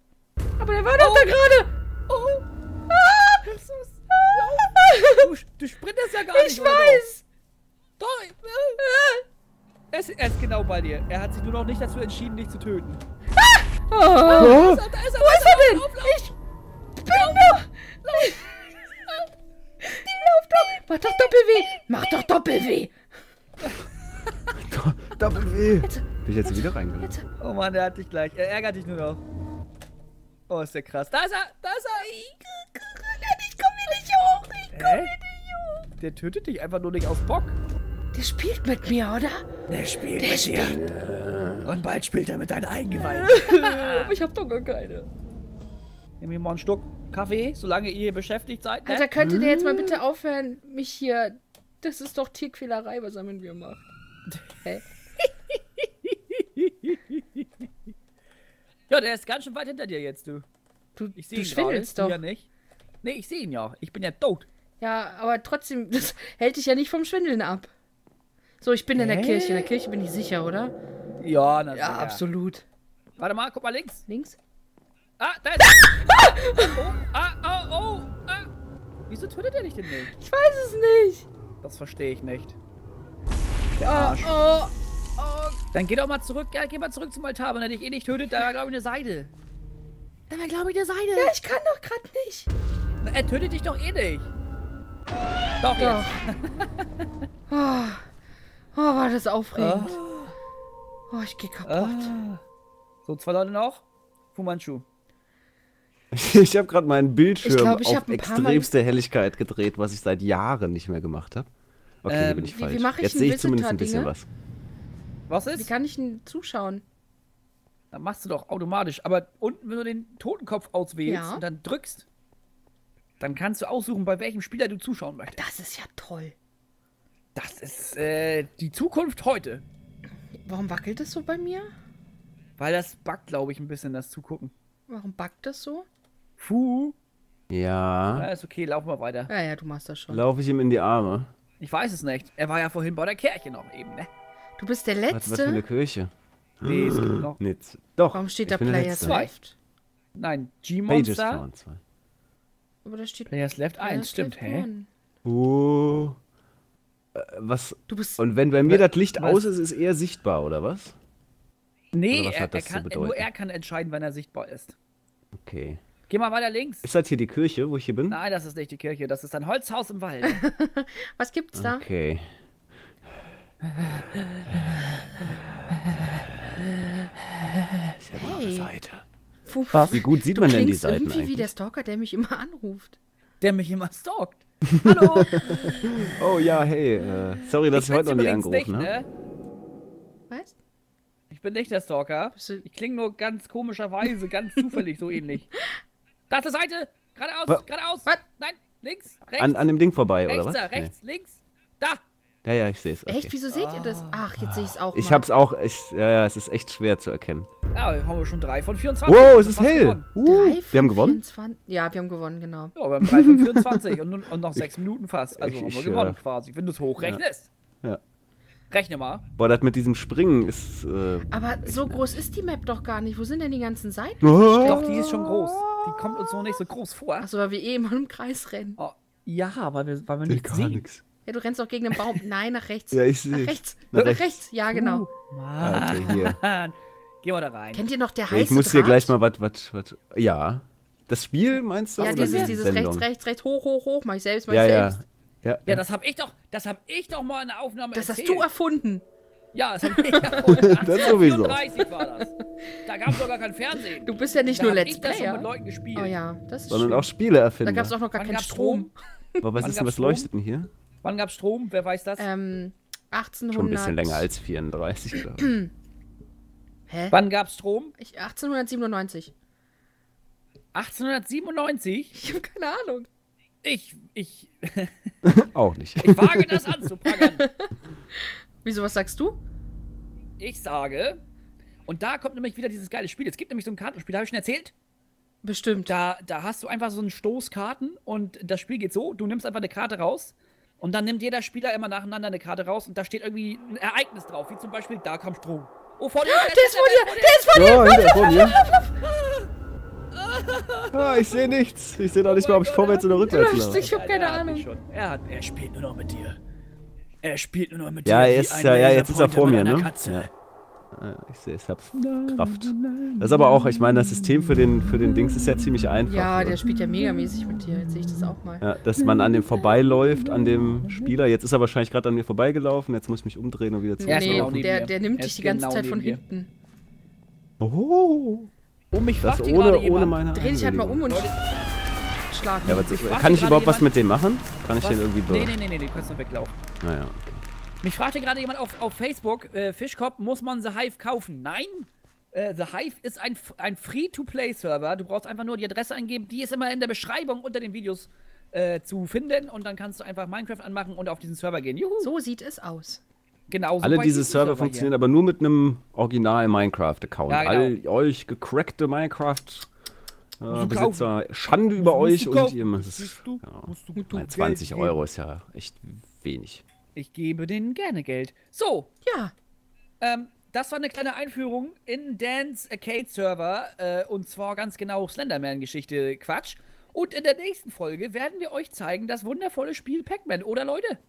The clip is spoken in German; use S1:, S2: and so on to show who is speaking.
S1: Aber der war doch da gerade.
S2: Oh.
S1: Ah!
S2: Jesus. Lauf. Du, du sprintest ja gar
S1: Ich
S2: nicht. oder
S1: weiß.
S2: Doch? Doch. Er ist, er ist genau bei dir. Er hat sich nur noch nicht dazu entschieden, dich zu töten.
S1: Oh.
S3: Oh,
S2: Da ist er,
S1: Wo ist er denn? Ich bin doch. Mach doch Doppel-W. Mach doch Doppel-W.
S3: Doppel W.
S1: Jetzt,
S3: Bin ich jetzt wieder reingegangen?
S2: Oh Mann, der hat dich gleich. Er ärgert dich nur noch. Oh, ist der krass. Da ist er! Da ist er!
S1: Ich komm hier nicht hoch. Ich komm hier nicht hoch.
S2: Der tötet dich einfach nur nicht aus Bock.
S1: Der spielt mit mir, oder?
S2: Der spielt
S1: Der
S2: mit
S1: spielt.
S2: dir. Und bald spielt er mit deinen Eingeweiden.
S1: Ich hab doch gar keine.
S2: Nimm mir mal einen Schluck Kaffee, solange ihr hier beschäftigt seid. Ne?
S1: Alter, könnte der jetzt mal bitte aufhören, mich hier. Das ist doch Tierquälerei, was er mit mir macht. Hä?
S2: Ja, der ist ganz schön weit hinter dir jetzt, du.
S1: Du,
S2: Ich sehe
S1: du
S2: ihn
S1: schwindelst
S2: Du
S1: doch.
S2: ja nicht. Nee, ich sehe ihn ja. Ich bin ja tot.
S1: Ja, aber trotzdem, das hält dich ja nicht vom Schwindeln ab. So, ich bin in der
S2: Hä?
S1: Kirche. In der Kirche bin ich sicher, oder?
S2: Ja, na
S1: Ja, absolut.
S2: Warte mal, guck mal links.
S1: Links?
S2: Ah, da ist er. Oh, ah, oh, oh, ah. Wieso tötet er dich denn nicht?
S1: Ich weiß es nicht.
S2: Das verstehe ich nicht. Der
S1: Oh,
S2: Arsch.
S1: oh, oh.
S2: Dann geh doch mal zurück, ja, geh mal zurück zum Altar. Wenn er dich eh nicht tötet, da war, glaube ich, eine Seide. Da war, glaube ich, eine Seide.
S1: Ja, ich kann doch gerade nicht.
S2: Na, Er tötet dich doch eh nicht. Doch,
S1: Doch.
S2: jetzt.
S1: Oh, oh war das aufregend.
S2: Ah.
S1: Oh, ich geh kaputt.
S2: Ah. So, zwei Leute noch. Fu Manchu.
S3: Ich habe gerade meinen Bildschirm
S1: Ich glaub, ich
S3: auf extremste Helligkeit gedreht, was ich seit Jahren nicht mehr gemacht habe. Okay,
S2: Ähm,
S3: bin ich
S1: wie- wie
S3: falsch.
S1: mache ich
S3: Jetzt sehe ich zumindest ein bisschen was.
S2: Was
S1: Wie
S2: ist?
S1: kann ich denn zuschauen?
S2: Dann machst du doch automatisch. Aber unten, wenn du den Totenkopf auswählst
S1: Ja.
S2: und dann drückst, dann kannst du aussuchen, bei welchem Spieler du zuschauen möchtest.
S1: Das ist ja toll.
S2: Das ist äh, die Zukunft heute.
S1: Warum wackelt es so bei mir?
S2: Weil das buggt, glaube ich, ein bisschen, das Zugucken.
S1: Warum backt das so?
S2: Fu.
S3: Ja,
S2: Ja, ist okay, laufen wir weiter.
S1: Ja, ja, du machst das schon.
S3: laufe ich ihm in die Arme.
S2: Ich weiß es nicht. Er war ja vorhin bei der Kirche noch eben, ne?
S1: Du bist der
S3: Was, was für eine
S1: Letzte.
S3: Kirche?
S2: Nee, es gibt noch.
S3: Nitz. Doch.
S1: Warum steht
S3: ich
S1: da Players
S3: Letzte.
S2: Zwei.
S1: Left?
S2: Nein,
S3: Pages
S2: G-Monster.
S3: 2.
S1: Aber da steht
S2: Players Left 1,
S1: Players
S2: stimmt, hä?
S3: Oh. Äh, was?
S1: Du bist.
S3: Und wenn bei mir das Licht
S2: Was?
S3: aus ist, ist er sichtbar, oder was?
S2: Nee,
S3: Oder was
S2: er,
S3: hat
S2: er kann,
S3: bedeuten?
S2: nur er kann entscheiden, wenn er sichtbar ist.
S3: Okay.
S2: Geh mal weiter links.
S3: Ist das hier die Kirche, wo ich hier bin?
S2: Nein, das ist nicht die Kirche, das ist ein Holzhaus im Wald.
S1: Was gibt's da?
S3: Okay. Ist ja eine
S1: Hey.
S3: Seite.
S1: Puh,
S3: Wie gut sieht
S1: du
S3: man denn die Seiten
S1: irgendwie wie
S3: eigentlich?
S1: der Stalker, der mich immer anruft.
S2: Der mich immer stalkt. Hallo!
S3: Oh ja, hey. Äh, sorry, dass ich, heute noch
S2: übrigens
S3: angerufen habe.
S2: ne?
S1: Was?
S2: Ich bin nicht der Stalker. Ich klinge nur ganz komischerweise, ganz zufällig so ähnlich. Da ist die Seite! Geradeaus,
S3: Wa-
S2: geradeaus!
S1: Was?
S2: Nein, links, rechts,
S3: An, an dem Ding vorbei,
S2: rechts,
S3: oder was?
S2: da, rechts, links, da!
S3: Nee. Ja, ja, ich sehe es.
S1: Echt?
S3: Okay.
S1: Wieso seht ihr das? Ach, jetzt sehe ich es auch.
S3: Ich
S1: mal.
S3: hab's auch, ich, ja, ja, es ist echt schwer zu erkennen.
S2: Ja, wir haben schon drei von 24.
S3: Wow, es ist hell. Uh, wir haben gewonnen.
S1: 24. Ja, wir haben gewonnen, genau.
S2: Ja, wir haben drei von 24 und, und noch sechs Minuten fast. Also
S3: Ich-
S2: haben wir
S3: ich,
S2: gewonnen
S3: äh,
S2: quasi, wenn du es hochrechnest.
S3: Ja.
S2: Rechne mal.
S3: Boah, das mit diesem Springen ist. Äh,
S1: Aber so groß ist die Map doch gar nicht. Wo sind denn die ganzen Seiten?
S2: Doch, die ist schon groß. Die kommt uns noch nicht so groß vor.
S1: Achso, weil wir eh immer im Kreis rennen.
S2: Oh, ja, weil wir, weil wir nichts
S3: gar
S2: sehen.
S3: nichts.
S1: Ja, du rennst auch gegen den Baum. Nein, nach rechts.
S3: Ja, ich
S1: nach
S3: sehe.
S1: rechts.
S3: Nach
S1: Nach,
S3: rechts.
S1: rechts. Ja, genau.
S3: Alter, hier.
S2: Geh mal da rein.
S1: Kennt ihr noch der heiße
S3: ich muss hier
S1: Draht?
S3: gleich mal was, was, was. Ja. Das Spiel meinst du?
S1: Ja,
S3: oder
S1: dieses,
S3: die
S1: dieses rechts, rechts, rechts, hoch, hoch, hoch. Mach ich selbst, mach ich
S3: ja.
S1: selbst.
S3: Ja,
S2: Ja, das hab ich doch, das hab ich doch mal in der Aufnahme
S1: Das hast
S2: erzählt.
S1: du erfunden.
S2: Ja, das hab ich erfunden.
S3: Das sowieso.
S2: 1834 war das. Da gab's doch gar kein Fernsehen.
S1: Du bist ja nicht
S2: da
S1: nur Let's
S2: ich das schon mit
S1: Player.
S2: Leuten gespielt.
S1: Oh ja, das ist
S3: sondern
S1: schön.
S3: auch Spiele erfinden.
S1: Da gab es auch noch gar
S2: Wann
S1: keinen
S2: gab's
S1: Strom.
S3: Aber was
S2: Wann
S3: ist denn, was
S2: Strom?
S3: leuchtet denn hier?
S2: Wann gab's Strom? Wer weiß das?
S1: Ähm, 1800.
S3: Schon ein bisschen länger als 34, glaube ich.
S1: Hä?
S2: Wann gab's Strom?
S1: Ich, 1897.
S2: 1897?
S1: Ich habe keine Ahnung.
S2: Ich, ich,
S3: Auch nicht.
S2: ich wage das anzuprangern.
S1: Wieso, was sagst du?
S2: Ich sage, und da kommt nämlich wieder dieses geile Spiel. Es gibt nämlich so ein Kartenspiel, habe ich schon erzählt.
S1: Bestimmt.
S2: Da, da hast du einfach so einen Stoß Karten und das Spiel geht so: Du nimmst einfach eine Karte raus und dann nimmt jeder Spieler immer nacheinander eine Karte raus und da steht irgendwie ein Ereignis drauf, wie zum Beispiel: Da kam Strom. Oh, vor dir!
S1: Der ist vor dir! Der ist vor dir!
S3: Oh, hinter vor mir. Ah, ich sehe nichts. Ich sehe noch nicht mal, ob ich vorwärts oder rückwärts laufe.
S1: Ich hab keine Ahnung.
S2: Er, hat, er spielt nur noch mit dir. Er spielt nur noch mit
S3: Ja,
S2: dir
S3: er ist, ja, ja, jetzt ist er vor mir, ne?
S2: Katze.
S3: Ja. Ja, ich sehe, ich hab's Kraft. Das ist aber auch, ich meine, das System für den, für den Dings ist ja ziemlich einfach.
S1: Ja, der spielt ja megamäßig mit dir. Jetzt sehe ich das auch mal.
S3: Ja, dass man an dem vorbeiläuft, an dem Spieler. Jetzt ist er wahrscheinlich gerade an mir vorbeigelaufen. Jetzt muss ich mich umdrehen und wieder
S2: Er ist
S1: nee,
S2: genau neben
S1: der, der nimmt dich die ganze
S2: genau
S1: Zeit von hinten.
S3: Oh,
S2: Mich
S3: das
S2: fragt hier gerade
S3: ohne, ohne meine
S1: Dreh dich halt mal um und schlag ihn.
S3: Ja, was,
S2: Ich
S3: kann ich überhaupt was mit dem machen? Kann ich
S2: Was?
S3: den irgendwie be
S2: Nee, nee, nee, nee, du kannst noch weglaufen.
S3: Naja, okay.
S2: Mich fragte gerade jemand auf, auf Facebook, äh, Fischkopf, muss man The Hive kaufen? Nein. Äh, The Hive ist ein, ein Free-to-Play-Server. Du brauchst einfach nur die Adresse eingeben. Die ist immer in der Beschreibung unter den Videos äh, zu finden. Und dann kannst du einfach Minecraft anmachen und auf diesen Server gehen. Juhu.
S1: So sieht es aus.
S2: Genau so
S3: Alle diese Server
S2: hier.
S3: funktionieren aber nur mit einem Original-Minecraft-Account.
S2: Ja, genau.
S3: All euch gecrackte Minecraft-Besitzer,
S2: kaufen.
S3: Schande über
S2: Musst
S3: euch und ihr müsst
S2: du?
S3: Ja.
S2: Musst du
S3: Nein,
S2: Geld
S3: 20
S2: geben.
S3: Euro ist ja echt wenig.
S2: Ich gebe denen gerne Geld. So,
S1: Ja.
S2: Ähm, das war eine kleine Einführung in Dans Arcade Server äh, und zwar ganz genau Slenderman-Geschichte Quatsch. Und in der nächsten Folge werden wir euch zeigen das wundervolle Spiel Pac-Man, oder Leute?